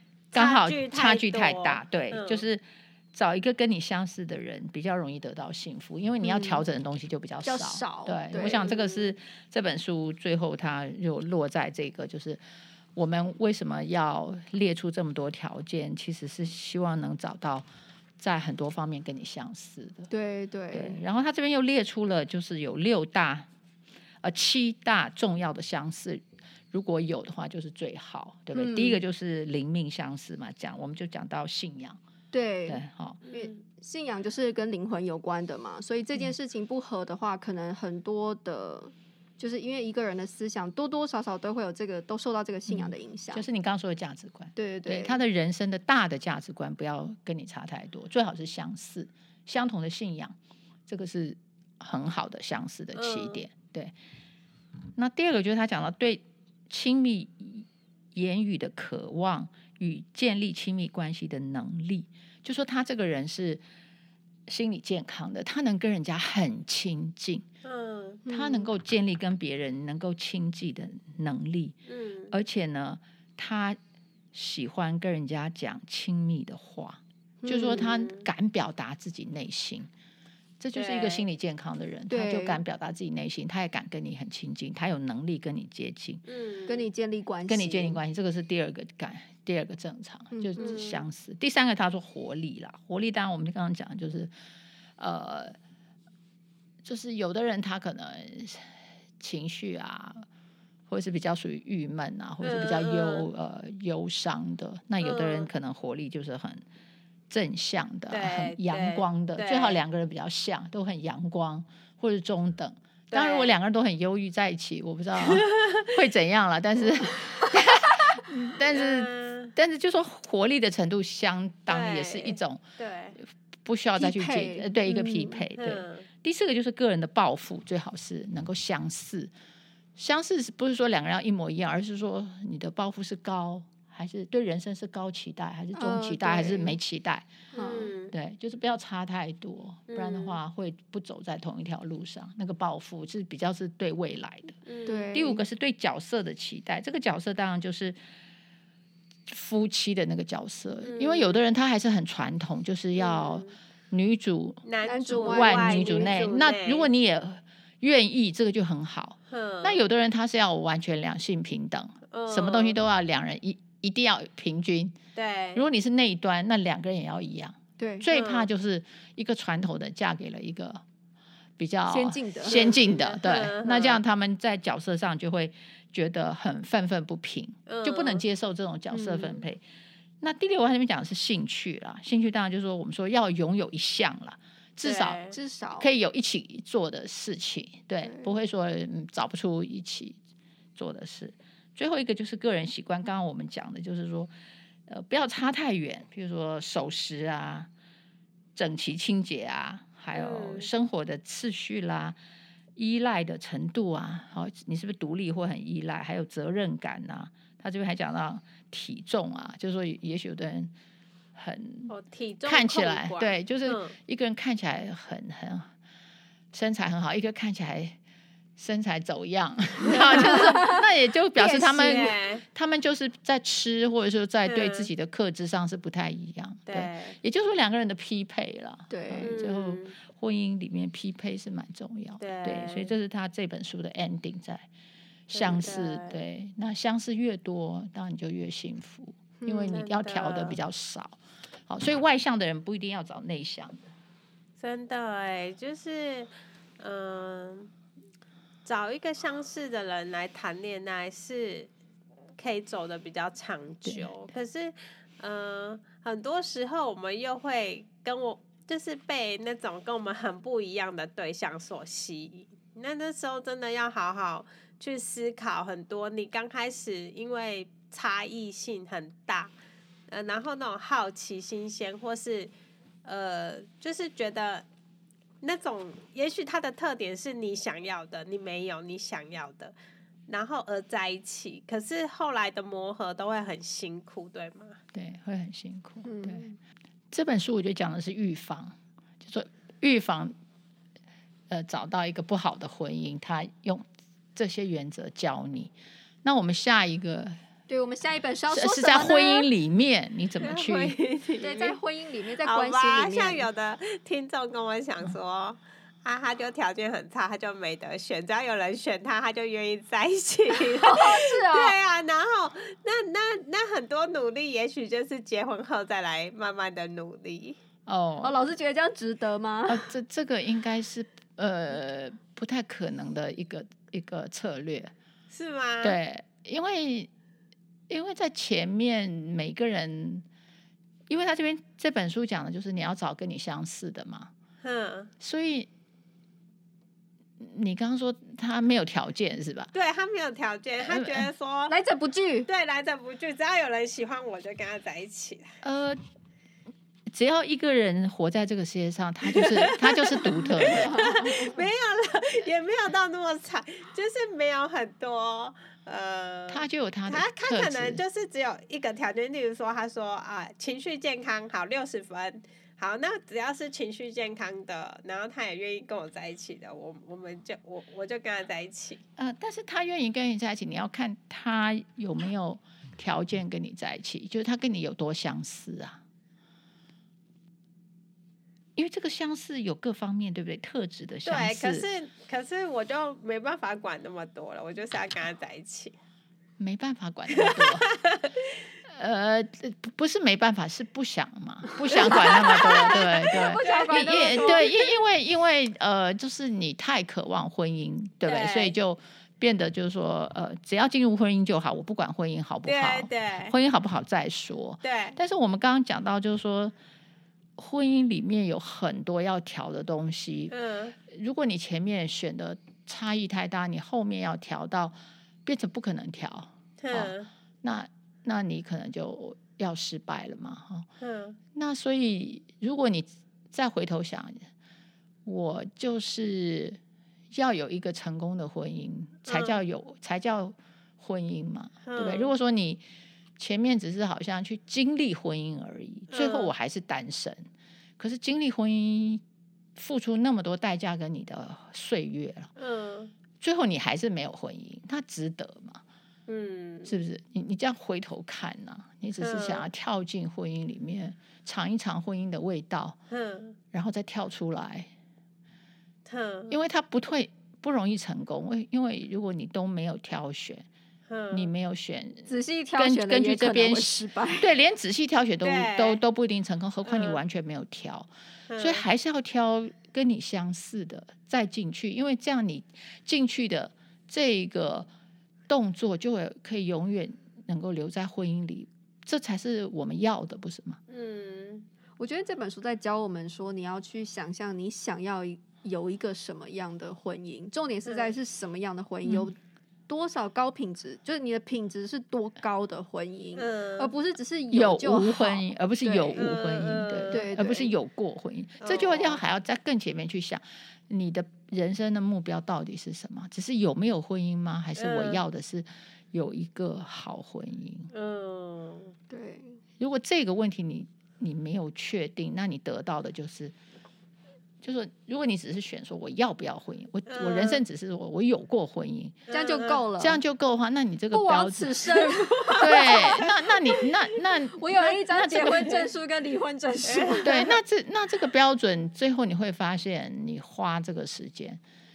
刚好嗯距太差距太多大，对，嗯就是。找一个跟你相似的人，比较容易得到幸福，因为你要嗯调整的东西就比较比较少。少对，对我想这个是这本书最后它就落在这个，就是我们为什么要列出这么多条件，其实是希望能找到在很多方面跟你相似的。对对对，然后他这边又列出了，就是有六大，呃，七大重要的相似，如果有的话就是最好，对不对？嗯第一个就是灵命相似嘛，讲我们就讲到信仰，对对，好、因为嗯信仰就是跟灵魂有关的嘛，所以嗯这件事情不合的话，可能很多的，就是因为一个人的思想多多少少都会有这个，都受到这个信仰的影响。嗯就是你刚刚说的价值观，对对对他的人生的大的价值观不要跟你差太多，最好是相似、相同的信仰，这个是很好的相似的起点。对，那第二个就是他讲到对亲密言语的渴望与建立亲密关系的能力，就说他这个人是心理健康的，他能跟人家很亲近，嗯他能够建立跟别人能够亲近的能力。嗯而且呢，他喜欢跟人家讲亲密的话，就是说他嗯敢表达自己内心。这就是一个对心理健康的人，他就对敢表达自己内心，他也敢跟你很亲近，他有能力跟你接近，嗯，呃跟你建立关系，跟你建立关系，这个是第二个感，第二个正常，嗯就是相似。第三个，他说活力啦，活力当然我们刚刚讲的就是，呃，就是有的人他可能情绪啊，或者是比较属于郁闷啊，或者是比较忧、呃忧伤的，那有的人嗯可能活力就是很。正向的、对很对阳光的，对最好两个人比较像，都很阳光或者中等。当然，如果对两个人都很忧郁在一起，我不知道啊会怎样了。但是， 但是，嗯但是，就说活力的程度相当，也是对一种对，不需要再去匹解配决，对一个匹嗯配。对，嗯第四个就是个人的抱负，最好是能够相似。相似是不是说两个人要一模一样，而是说你的抱负是高，还是对人生是高期待，还是中呃期待，还是对没期待？嗯，嗯对，就是不要差太多，不然的话会不走在同一条路上。那个抱负是比较是对未来的。嗯，对。第五个是对角色的期待，这个角色当然就是夫妻的那个角色，因为有的人他还是很传统，就是要嗯女主男男主主外外女女主主内。那如果你也愿意，这个就很好。那那有的人他是要完全两性平等，什么东嗯西都要两人一一定要平均。对，如果你是那一端，那两个人也要一样。对最怕嗯就是一个传统的嫁给了一个比较先进的先 进的，对嗯，那这样他们在角色上就会觉得很愤愤不平，就不能嗯接受这种角色分配。那第六个他这边讲的是兴趣啦，兴趣当然就是说我们说要拥有一项啦，至少对至少可以以有一起做的事情，对对，不会说、嗯找不出一起做的事。最后一个就是个人习惯，刚刚我们讲的就是说，呃，不要差太远，比如说守时啊、整齐清洁啊，还有嗯生活的次序啦、依赖的程度啊，好、你是不是独立或很依赖，还有责任感呐、他这边还讲到体重啊，就是说也也许有的人很哦体重看起控来，管，对，就是嗯一个人看起来很很身材很好，一个看起来身材走 样，然后就是那也就表示他们变形他们就是在吃或者说在对嗯自己的克制上是不太一样，对，对，也就是说两个人的匹配了，对嗯最后嗯婚姻里面匹配是蛮重要的，对，所对以这是他这本书的 ending 在。相似的对，那相似越多，当然你就越幸福，因为你真要调嗯的的比较少。好，所以外向的人不一定要找内向的。真的哎，就是嗯，找一个相似的人来谈恋爱是可以走的比较长久，可是嗯，很多时候我们又会跟我就是被那种跟我们很不一样的对象所吸引，那那时候真的要好好去思考很多。你刚开始因为差异性很大，呃，然后那种好奇、新鲜，或是呃，就是觉得那种，也许它的特点是你想要的，你没有你想要的，然后而在一起，可是后来的磨合都会很辛苦，对吗？对，会很辛苦。对，嗯，这本书我觉得讲的是预防，就说预防，呃，找到一个不好的婚姻，他用这些原则教你。那我们下一个对，我们下一本是要说是是什么在呢婚姻里面，你怎么去？ 对，在婚姻里面， 在好关吧，系里像面，有的听众跟我想说。啊，他就条件很差，他就没得选。只要有人选他，他就愿意在一 起。是对哦，啊，然后那那那很多努力，也许就是结婚后再来慢慢的努力。哦哦，老师觉得这样值得吗？啊，这这个应该是呃不太可能的一个一个策略，是吗？，对，因为因为在前面每个人，因为他这边这本书讲的就是你要找跟你相似的嘛，嗯，所以你刚刚说他没有条件是吧？对他没有条件，嗯他觉得说，来者不拒，对来者不拒，只要有人喜欢我就跟他在一起。呃，只要一个人活在这个世界上，他就是他就是独 特的，没有了，也没有到那么惨，就是没有很多呃，他就有他的他他特可能质。就是只有一个条件，例如说，他说啊，情绪健康好六十分，好，那只要是情绪健康的，然后他也愿意跟我在一起的，我我们就我我就跟他在一起。呃，但是他愿意跟你在一起，你要看他有没有条件跟你在一起，就是他跟你有多相似啊。因为这个相似有各方面，对不对？特质的相对，似，可是可是我就没办法管那么多了，我就是要跟他在一起。没办法管那么多。呃，不不是没办法，是不想嘛，不想管那么多，对对。不想管那么也多对，因因为因为呃，就是你太渴望婚姻，对不对？对所以就变得就是说，呃，只要进入婚姻就好，我不管婚姻好不对好，对婚姻好不好再说。对但是我们刚刚讲到，就是说，婚姻里面有很多要调的东西，嗯，如果你前面选的差异太大，你后面要调到变成不可能调，嗯啊那那你可能就要失败了嘛，哈、嗯那所以，如果你再回头想，我就是要有一个成功的婚姻，才嗯叫有，才叫婚姻嘛，对不对？嗯如果说你前面只是好像去经历婚姻而已，最后嗯我还是单身，可是经历婚姻付出那么多代价跟你的岁月了，嗯最后你还是没有婚姻，那值得吗？嗯，是不是？你你这样回头看呐、你只是想要跳进婚姻里面尝一尝婚姻的味道，嗯然后再跳出来，嗯，因为它不退不容易成功。因为因为如果你都没有挑选，你没有选，仔细挑根选了根据也这可能边会失败。对，连仔细挑选都对都都不一定成功，何况你嗯完全没有挑，嗯所以还是要挑跟你相似的再进去，因为这样你进去的这个动作就会可以永远能够留在婚姻里。这才是我们要的，不是吗？嗯我觉得这本书在教我们说，你要去想象你想要一有一个什么样的婚姻，重点是在嗯是什么样的婚姻，嗯有多少高品质，就是你的品质是多高的婚姻，嗯，而不是只是有就好无婚姻，而不是对有无婚姻，嗯对对而不是对有过婚姻，这就要哦还要在更前面去想，你的人生的目标到底是什么？只是有没有婚姻吗？还是我嗯要的是有一个好婚姻？嗯对，如果这个问题你你没有确定，那你得到的就是。就是如果你只是选说我要不要婚姻，我、我人生只是我我有过婚姻，这样就够嗯了，这样就够的话，那你这个不标枉准此 生。对，那那你那那 我有一那张这结个婚证书跟离婚证 书，对，那这那这个标准，最后你会发现，你花这个时间，